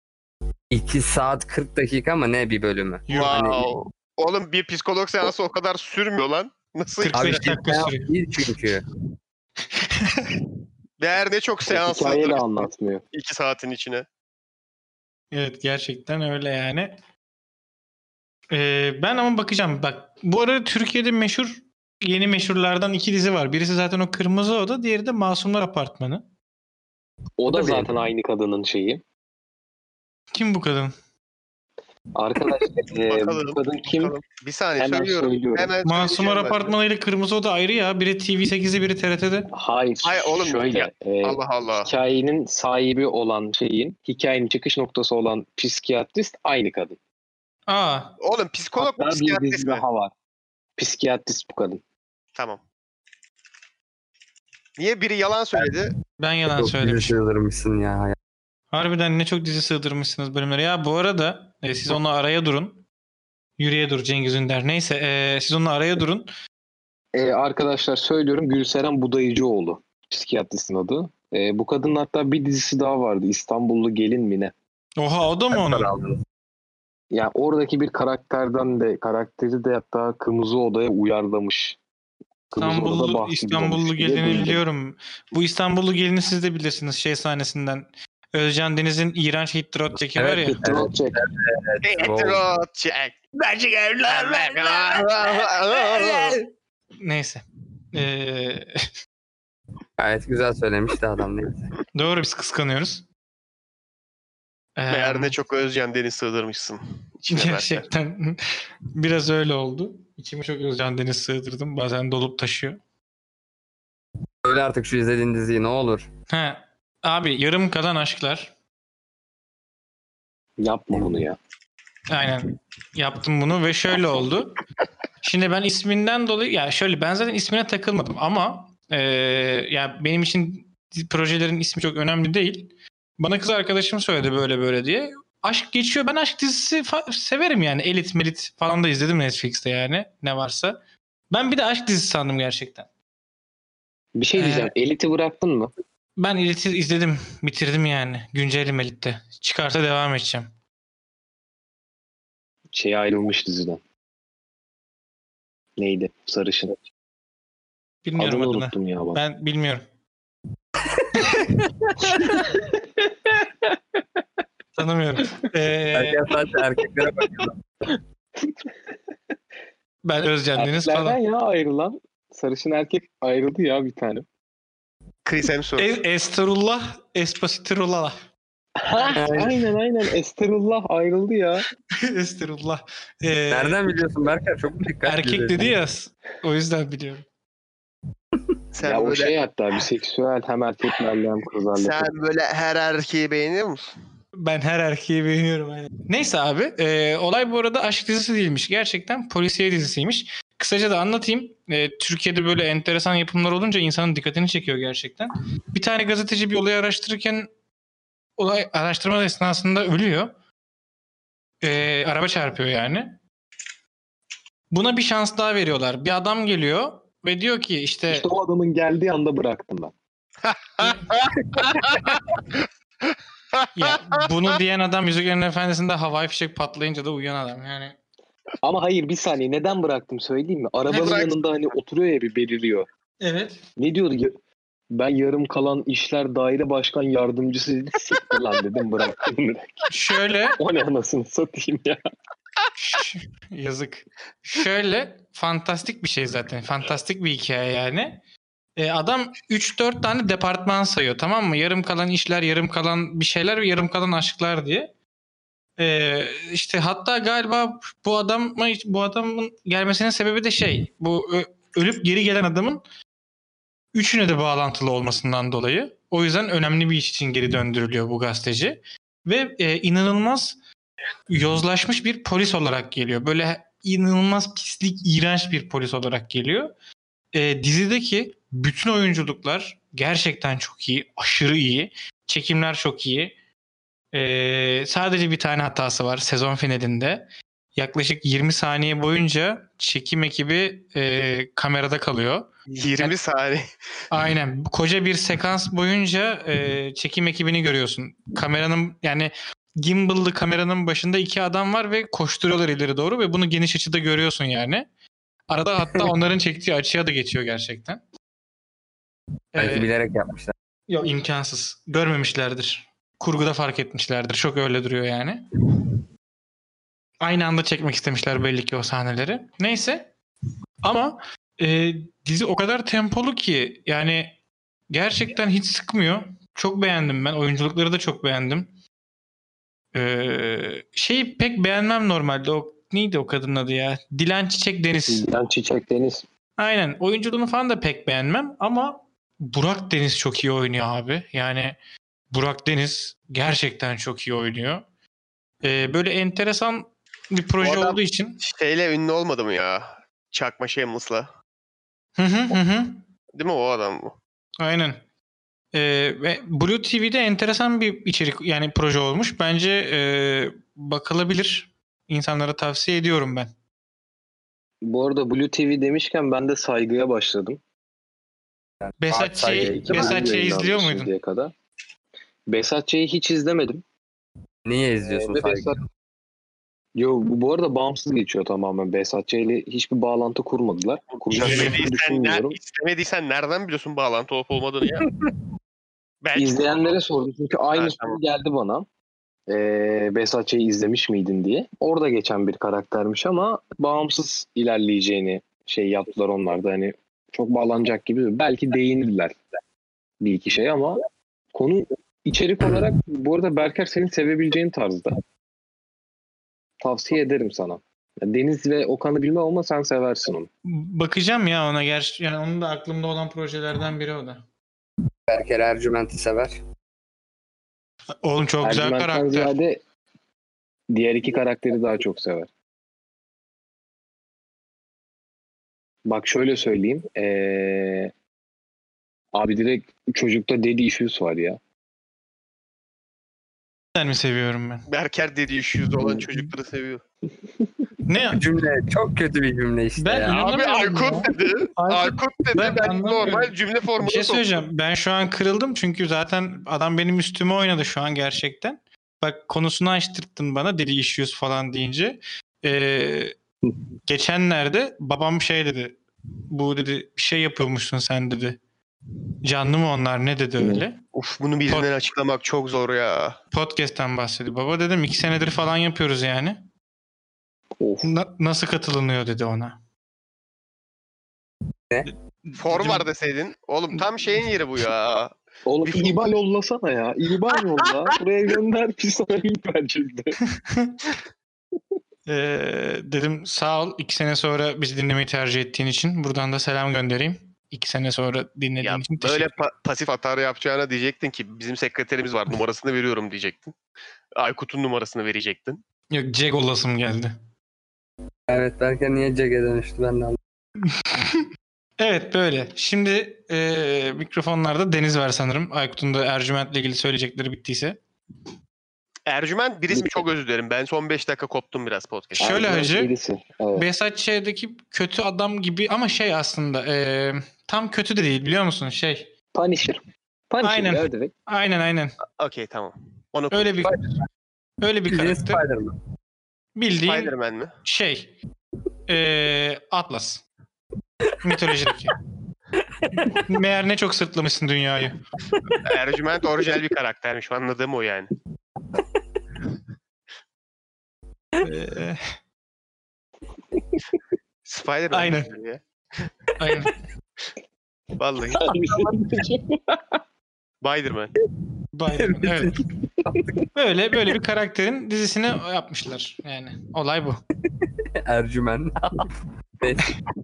2 saat 40 dakika mı ne bir bölümü? Wow. Oğlum bir psikolog seansı o kadar sürmüyor lan. Nasıl? Kırk- Abi 45 işte dakika sürüyor. değil çünkü. Değer ne çok seans Hikaye de sığdırır anlatmıyor. iki saatin içine. Evet gerçekten öyle yani. Ee, ben ama bakacağım. Bak bu arada Türkiye'de meşhur yeni meşhurlardan iki dizi var. Birisi zaten o Kırmızı Oda, diğeri de Masumlar Apartmanı. O da Tabii. zaten aynı kadının şeyi. Kim bu kadın? Arkadaş e, Bakalım, bu kadın kim? Bakalım. Bir saniye Hemen söylüyorum. söylüyorum. Hemen Masumlar söyleyeceğim ben. Apartmanı ile Kırmızı Oda ayrı ya. Biri TV8'i, biri TRT'de. Hayır. Hayır oğlum, ya, şöyle. e, Allah Allah. hikayenin sahibi olan şeyin, hikayenin çıkış noktası olan psikiyatrist aynı kadın. Aa, Oğlum psikolog mu Hatta bir psikiyatrist dizi mi? daha var. Psikiyatrist bu kadın. Tamam. Niye biri yalan söyledi? ben yalan Çok söyledim. üzülürmüşsün ya. Harbiden ne çok dizi sığdırmışsınız bölümlere. Ya bu arada e, siz onu araya durun. Yürüye dur Cengiz Ünder. Neyse e, siz onu araya durun. E, arkadaşlar söylüyorum Gülseren Budayıcıoğlu. Psikiyatristin adı. E, bu kadının hatta bir dizisi daha vardı. İstanbullu Gelin mi ne? Oha o da mı onun? Aldınız. Yani oradaki bir karakterden de karakteri de hatta Kırmızı Oda'ya uyarlamış. Kırmızı Oda'da İstanbullu, bahsediyormuş şey İstanbullu diye gelini duydum. biliyorum. Bu İstanbullu gelini siz de bilirsiniz şey sahnesinden. Özcan Deniz'in iğrenç hit trot çeki var ya. Evet, Petrol Jack. Petrol check. Magic Neyse. Ee, Gayet güzel söylemişti adam değil. doğru biz kıskanıyoruz. Ee, Meğer ne çok Özcan Deniz sığdırmışsın. İçine Gerçek. Gerçekten biraz öyle oldu. İçimi çok Özcan Deniz sığdırdım. Bazen dolup taşıyor. Öyle artık şu izlediğin diziyi ne olur. He. Abi yarım kalan aşklar. Yapma bunu ya. Aynen. Yaptım bunu ve şöyle oldu. Şimdi ben isminden dolayı ya şöyle ben zaten ismine takılmadım ama eee, ya benim için projelerin ismi çok önemli değil. Bana kız arkadaşım söyledi böyle böyle diye. Aşk geçiyor. Ben aşk dizisi fa- severim yani. Elit melit falan da izledim Netflix'te yani. Ne varsa. Ben bir de aşk dizisi sandım gerçekten. Bir şey diyeceğim. Ee. Elit'i bıraktın mı? Ben Elit'i izledim. Bitirdim yani. Güncelim Elit'te. Çıkarsa devam edeceğim. Şeye Şey, ayrılmış diziden. Neydi? Sarışın. Bilmiyorum Adını adını. unuttum ya bak. Ben bilmiyorum. Tanımıyorum. Ee, Erkek sadece erkeklere bakıyor. ben Özcan Deniz Erkeklerden falan. ya ayrılan. Sarışın erkek ayrıldı ya bir tane. Chris Hemsworth. E- Esterullah, Espasitirullah. aynen aynen. Esterullah ayrıldı ya. Esterullah. Ee, Nereden biliyorsun Berker? Çok mu dikkat Erkek ediyorsun? dedi ya. O yüzden biliyorum. sen, ya o böyle, şey hatta bir seksüel hem erkeklerle hem kızlarla. sen böyle her erkeği beğeniyor musun? Ben her erkeği beğeniyorum. aynen. Neyse abi. e, olay bu arada aşk dizisi değilmiş. Gerçekten polisiye dizisiymiş. Kısaca da anlatayım. E, Türkiye'de böyle enteresan yapımlar olunca insanın dikkatini çekiyor gerçekten. Bir tane gazeteci bir olayı araştırırken olay araştırma esnasında ölüyor. E, araba çarpıyor yani. Buna bir şans daha veriyorlar. Bir adam geliyor ve diyor ki işte... İşte o adamın geldiği anda bıraktım ben. ya, bunu diyen adam Yüzüklerin Efendisi'nde havai fişek patlayınca da uyuyan adam yani. Ama hayır bir saniye neden bıraktım söyleyeyim mi? Ne Arabanın bıraktın? yanında hani oturuyor ya bir belirliyor. Evet. Ne diyordu? Ya- Ben yarım kalan işler daire başkan yardımcısı dedi. Siktir lan dedim bıraktım. direkt. Şöyle o ne anasını satayım ya. Ş- Yazık. Şöyle fantastik bir şey zaten. Fantastik bir hikaye yani. E, adam 3-4 tane departman sayıyor tamam mı? Yarım kalan işler, yarım kalan bir şeyler ve yarım kalan aşklar diye. E, işte hatta galiba bu adam bu adamın gelmesinin sebebi de şey. Bu ö- ölüp geri gelen adamın üçüne de bağlantılı olmasından dolayı. O yüzden önemli bir iş için geri döndürülüyor bu gazeteci. Ve e, inanılmaz yozlaşmış bir polis olarak geliyor. Böyle inanılmaz pislik, iğrenç bir polis olarak geliyor. Ee, dizideki bütün oyunculuklar gerçekten çok iyi, aşırı iyi. Çekimler çok iyi. Ee, sadece bir tane hatası var sezon finalinde. Yaklaşık 20 saniye boyunca çekim ekibi e, kamerada kalıyor. 20 saniye. Aynen. Koca bir sekans boyunca e, çekim ekibini görüyorsun. Kameranın yani gimbal'lı kameranın başında iki adam var ve koşturuyorlar ileri doğru ve bunu geniş açıda görüyorsun yani. Arada hatta onların çektiği açıya da geçiyor gerçekten. Belki Ee, bilerek yapmışlar. Yok imkansız. Görmemişlerdir. Kurguda fark etmişlerdir. Çok öyle duruyor yani. Aynı anda çekmek istemişler belli ki o sahneleri. Neyse. Ama e, dizi o kadar tempolu ki yani gerçekten hiç sıkmıyor. Çok beğendim ben. Oyunculukları da çok beğendim. Ee, şeyi pek beğenmem normalde. O neydi o kadının adı ya? Dilan Çiçek Deniz. Ben Çiçek Deniz. Aynen. Oyunculuğunu falan da pek beğenmem ama Burak Deniz çok iyi oynuyor abi. Yani Burak Deniz gerçekten çok iyi oynuyor. Ee, böyle enteresan bir proje adam- olduğu için. Şeyle ünlü olmadı mı ya? Çakma Shameless'la. Hı hı hı hı. Değil mi o adam bu? Aynen. Ee, ve Blue TV'de enteresan bir içerik yani proje olmuş. Bence e, bakılabilir. İnsanlara tavsiye ediyorum ben. Bu arada Blue TV demişken ben de saygıya başladım. Ee, saygı- Şey, Besatçı'yı İki bölüm Besatçı'yı yayınlandı izliyor muydun? şimdiye Kadar. Besatçı'yı hiç izlemedim. Niye izliyorsun Ve saygı? Behzat- Yo, bu bu arada bağımsız geçiyor tamamen. Besatçı ile hiçbir bağlantı kurmadılar. Kuracaklarını İstemediysen, ner- düşünmüyorum. istemediysen nereden biliyorsun bağlantı olup olmadığını ya? Belki İzleyenlere sordum çünkü aynı Ha, soru tamam. geldi bana. Ee, Besatçı'yı izlemiş miydin diye. Orada geçen bir karaktermiş ama bağımsız ilerleyeceğini şey yaptılar onlar da hani çok bağlanacak gibi. Belki değinirler bir iki şey ama konu içerik olarak bu arada Berker senin sevebileceğin tarzda. Tavsiye ederim sana. Ya Deniz ve Okan'ı bilmem ama sen seversin onu. Bakacağım ya ona gerçi yani onun da aklımda olan projelerden biri o da. Berker Ercüment'i sever. Oğlum çok güzel Ercüment'ten karakter. ziyade diğer iki karakteri daha çok sever. Bak şöyle söyleyeyim. Ee, abi direkt çocukta dedi issues var ya. Ben mi seviyorum ben? Berker dediği şu yüzde olan çocukları seviyor. Ne? Cümle çok kötü bir cümle işte Ben ya. Abi Anlamıyorum Aykut dedi. Aykut- Aykut dedi. Ben Ben, anlamıyorum. normal cümle formuna Bir şey soktum. söyleyeceğim. Ben şu an kırıldım çünkü zaten adam benim üstüme oynadı şu an gerçekten. Bak konusunu açtırttın bana deli issues falan deyince. Ee, geçenlerde babam şey dedi. Bu dedi bir şey yapıyormuşsun sen dedi. Canlı mı onlar ne dedi Ne? öyle. Of bunu birinden açıklamak çok zor ya. Podcast'ten bahsediyor. Baba dedim iki senedir falan yapıyoruz yani. Of. Na- nasıl katılınıyor dedi ona. Ne? Form Dedim- var deseydin. Oğlum tam şeyin yeri bu ya. Oğlum Bir- İBAN yollasana ya. İBAN yolla. Buraya gönder ki sana link verecekler. Ee, dedim sağ ol iki sene sonra bizi dinlemeyi tercih ettiğin için buradan da selam göndereyim. İki sene sonra dinlediğin Ya için teşekkür böyle pa- pasif atar yapacağına diyecektin ki bizim sekreterimiz var numarasını veriyorum diyecektin. Aykut'un numarasını verecektin. Yok Jack olasım geldi. Evet Berker niye Cege dönüştü ben de anlamadım. Evet böyle. Şimdi ee, mikrofonlarda Deniz var sanırım. Aykut'un da Ercüment'le ilgili söyleyecekleri bittiyse. Ercüment bir ismi çok özür dilerim. Ben son 5 dakika koptum biraz podcast. Şöyle Ercüment hacı. birisi. Evet. Behzat Ç'deki kötü adam gibi ama şey aslında ee, tam kötü de değil biliyor musun? Şey Punisher. Punisher Aynen. ya direkt. aynen aynen. Okey tamam. Onu Öyle bir öyle bir Bildiğin karakter. Spider-Man. Bildiğin Spider-Man mi? şey eee, Atlas mitolojideki. Meğer ne çok sırtlamışsın dünyayı. Ercüment orijinal bir karaktermiş. Anladığım o yani. Eee, Spider-Man. Aynen. Ya. aynen. Vallahi. Spider-Man. Bayram, evet. Böyle böyle bir karakterin dizisini yapmışlar. Yani olay bu. Ercüment.